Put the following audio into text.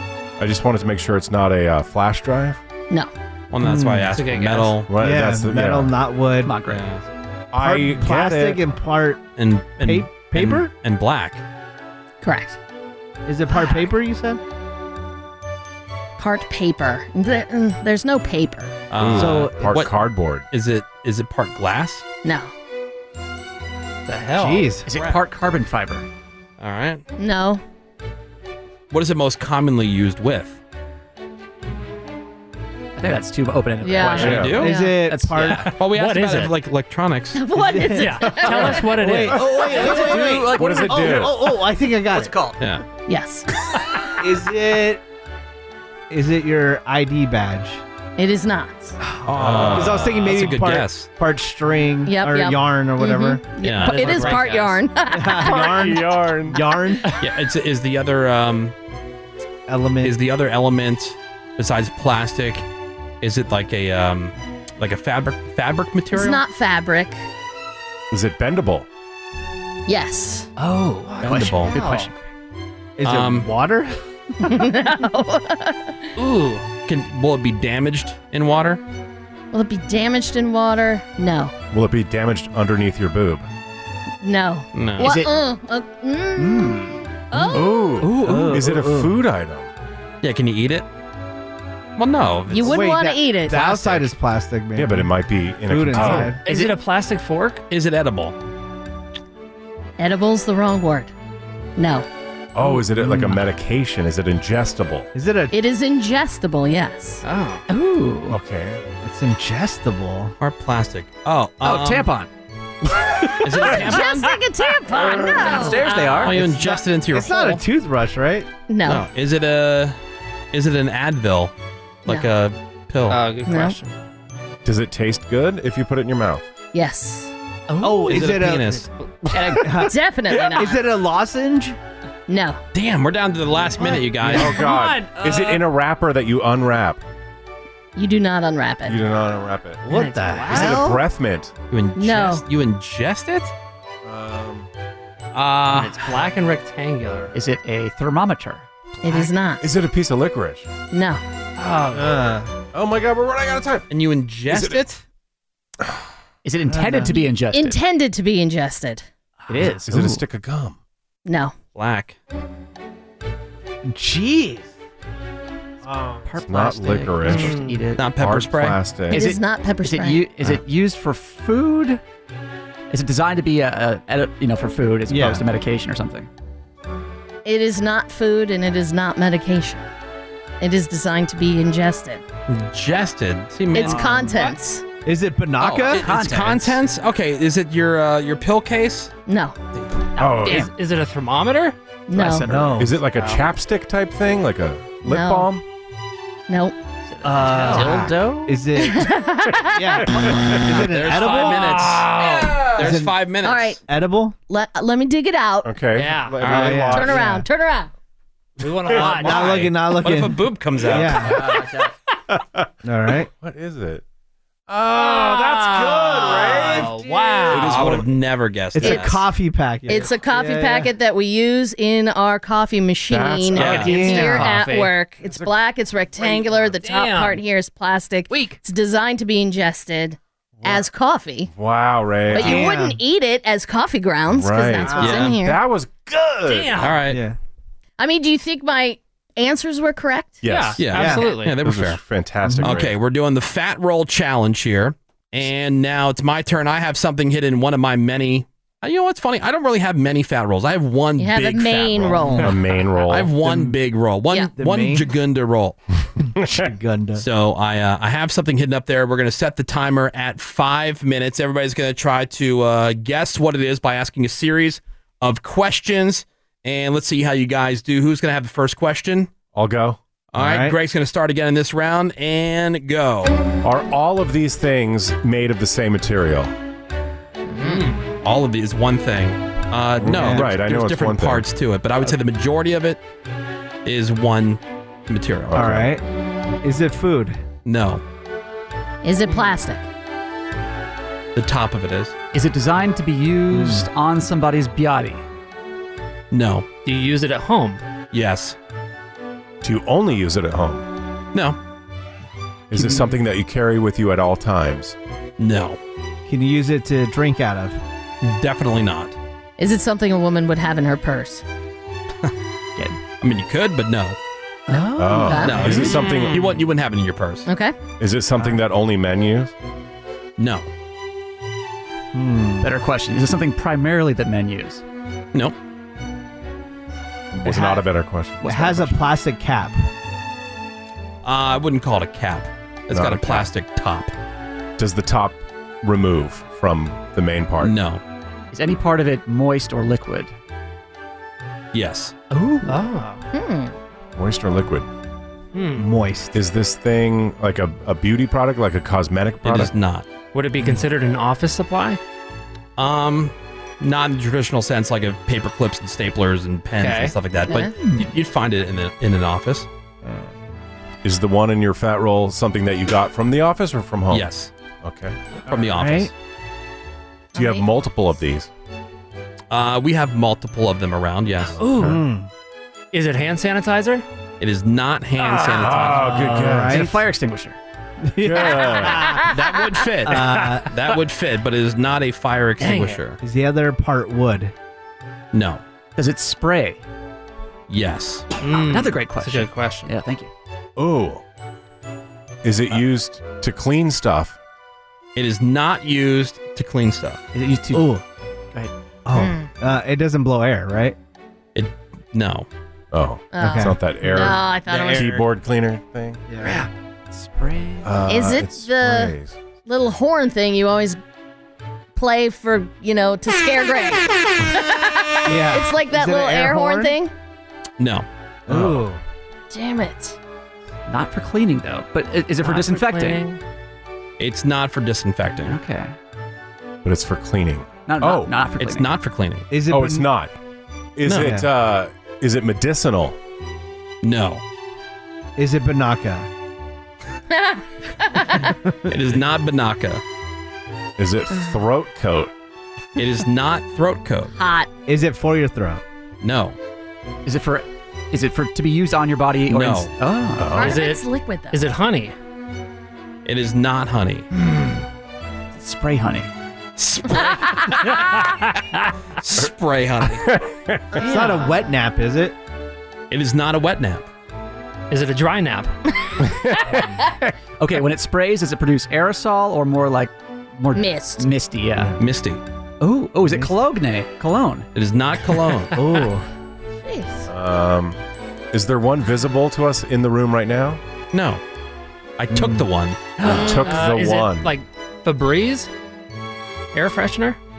I just wanted to make sure it's not a uh, flash drive. No. Well, that's Hmm. why I asked for metal. Right, yeah, that's the- metal, yeah. not wood. Not great. I Part get plastic it. and part and, pa- paper. and black. Correct. Is it part paper? You said. Part paper. Th- mm, There's no paper. Ah, So- Part cardboard. Uh, Is it? Is it part glass? No. The hell? Jeez. Is it part carbon fiber? All right. No. What is it most commonly used with? I think that's too open-ended. Yeah. question. You do? Is Yeah. it That's, part- Well, we asked What is about it? like electronics. What is it? Yeah. Tell us what it is. Wait, oh, wait, What does it wait, do? wait, like, What does it do? Oh, oh, I think I got it. called? Yeah. Yes. Is it? Is it your ID badge? It is not. Ah. Because I was thinking maybe that's a good part, guess. part string Yep, or yep. yarn or whatever. Mhm. Pa- it is part yarn. yarn, yarn, yarn. yeah, it's is the other um element is the other element besides plastic. Is it like a um like a fabric fabric material? It's not fabric. Is it bendable? Yes. Oh, Bendable. question. Good question. Is it Um, water? Ooh, can will it be damaged in water? Will it be damaged in water? No. Will it be damaged underneath your boob? No. No. Wha- Is it- uh, uh, Hmm. mm. Ooh. ooh, Is it a ooh, ooh. food item? Yeah, can you eat it? Well, no. You wouldn't want to eat it. The outside is plastic, man. Yeah, but it might be in Food a inside. container. Is it a plastic fork? Is it edible? Edible's the wrong word. No. Oh, is it like a Hmm. medication? Is it ingestible? Is it a? It is ingestible. Yes. Oh. Ooh. Okay. It's ingestible. Or plastic. Oh. Oh, tampon. Is it a tampon? Just like a tampon. No. Downstairs they are. Oh, you It's ingest it into your It's not a hole. toothbrush, right? No. Is it a? Is it an Advil? Like a pill? Uh, good No. question. Does it taste good if you put it in your mouth? Yes. Oh, is, it, a? penis? Definitely not. Is it a lozenge? No. Damn, we're down to the last minute, you guys. Oh God! Is uh, it in a wrapper that you unwrap? You do not unwrap it. You do not unwrap it. What the Is it hell? a breath mint? You ingest, No. you ingest it? Um, Uh, it's black and rectangular. Is it a thermometer? It is not. Is it a piece of licorice? No. oh my God, we're running out of time. And you ingest it it? a- Is it intended to be ingested? Intended to be ingested. it is. Is it a stick of gum? No. Black. Jeez. Um, Part not plastic. licorice. Just eat it. Not pepper Hard spray? Plastic. Ah. Is it not pepper is it spray. u- is it used for food? Is it designed to be a, a, a you know for food as opposed to medication or something? It is not food and it is not medication. It is designed to be ingested. Ingested? See, man, It's contents. Is it Oh, banaka? it- It's contents? Okay, is it your uh, your pill case? No. Oh, Is, is it a thermometer? No. no. Is it like a No. chapstick type thing? Like a lip No. balm? Nope. Uh, Dildo? Is it? yeah. Is it an There's edible? five minutes. There's it- five minutes. All right. Edible? Let, let me dig it out. Okay. Yeah. Let- All let me right. watch. Turn around. Turn around. We want to watch. Not looking. Not What looking. if a boob comes out? Yeah. All right. What is it? Oh, Ah, that's good, right? Wow. I would have never guessed It's that. a coffee packet. It's a coffee Yeah, yeah. packet that we use in our coffee machine That's good. It's here Yeah. at Coffee. work. It's black, it's rectangular, the top Damn. part here is plastic. It's designed to be ingested as coffee. Wow, Ray. But you wouldn't eat it as coffee grounds because Right. that's what's in here. That was good. Damn. All right. Yeah. I mean, do you think my answers were correct? Yes. Yeah, absolutely. Yeah, they were Those are fair. Fantastic. Ray. Mm-hmm. Okay, we're doing the fat roll challenge here. And now it's my turn. I have something hidden in one of my many Uh, You know what's funny? I don't really have many fat rolls. I have one You have a big fat main roll. A main roll. I have one The- big roll. One Yeah. The one main- Jagunda roll. Jagunda. So I uh, I have something hidden up there. We're going to set the timer at 5 minutes. Everybody's going to try to uh, guess what it is by asking a series of questions and let's see how you guys do. Who's going to have the first question? I'll go. All right, Greg's going to start again in this round and go. Are all of these things made of the same material? All of these one thing. Uh, no, Yeah. there's- Right, I know there's it's different one thing. parts to it, but I would say the majority of it is one material. All right. Is it food? No, Is it plastic? the top of it is. Is it designed to be used on somebody's body? No. Do you use it at home? Yes. Do you only use it at home? No. Is it something that you carry with you at all times? No. Can you use it to drink out of? Definitely not. Is it something a woman would have in her purse? I mean, you could, but no. Oh, No. okay. no. Oh. Is it something- you wouldn't? You wouldn't have it in your purse? Okay. Is it something that only men use? No. Hmm. Better question. Is it something primarily that men use? No. Was not a better question. It has a plastic cap. Uh, I wouldn't call it a cap. It's Not got a a cap. plastic top. Does the top remove from the main part? No. Is any part of it moist or liquid? Yes. Ooh. Ah. Hmm. Moist or liquid? Moist. Is this thing like a, a beauty product, like a cosmetic product? not. Would it be considered an office supply? Um, not in the traditional sense, like of paper clips and staplers and pens Okay. and stuff like that. But Okay. y- you'd find it in, the, in an office. Hmm. Is the one in your fat roll something that you got from the office or from home? Yes. Okay. From the office. Do you have multiple of these? Uh, we have multiple of them around. Yes. Ooh. Hmm. Is it hand sanitizer? It is not hand sanitizer. Ah, good guess. Is it a fire extinguisher. that would fit. Uh, that would fit, but it is not a fire extinguisher. Is the other part wood? No. Does it spray? Yes. Another great question. That's a good question. Yeah, thank you. Ooh. Is it used to clean stuff? Uh, It is not used to clean stuff. Is it used to? Ooh. Mm. Oh, uh, it doesn't blow air, right? It no. Oh, Oh. it's not that air. No, I thought it was- keyboard cleaner thing. Spray. Uh, is it it's the sprays. little horn thing you always play for, you know, to scare Greg? Yeah. It's like that Is it an little air air, horn? horn? thing. No. Oh. Ooh. Damn it. Not for cleaning though. But i- is it for Not for disinfecting? It's not for disinfecting. Okay. But it's for cleaning. Not, Oh, not, not for cleaning. It's not for cleaning. Is it oh, ben- it's not. Is No. it? Uh, is it medicinal? No. Is it Banaka? It is not Banaka. Is it throat coat? It is not throat coat. Hot. Is it for your throat? No. Is it for? Is it for to be used on your body? Or No. ins- oh. Part Is of it- it's liquid though. Is it honey? It is not honey. Spray honey. Spray, spray honey. It's not a wet nap, is it? It is not a wet nap. Is it a dry nap? Okay. When it sprays, does it produce aerosol or more like more Mist. Misty. Yeah. Misty. Oh. Oh. Is it cologne? Cologne. It is not cologne. oh. Jeez. Um, is there one visible to us in the room right now? No. I took Hmm. the one. You took Uh, the is one. It like Febreze? Air freshener?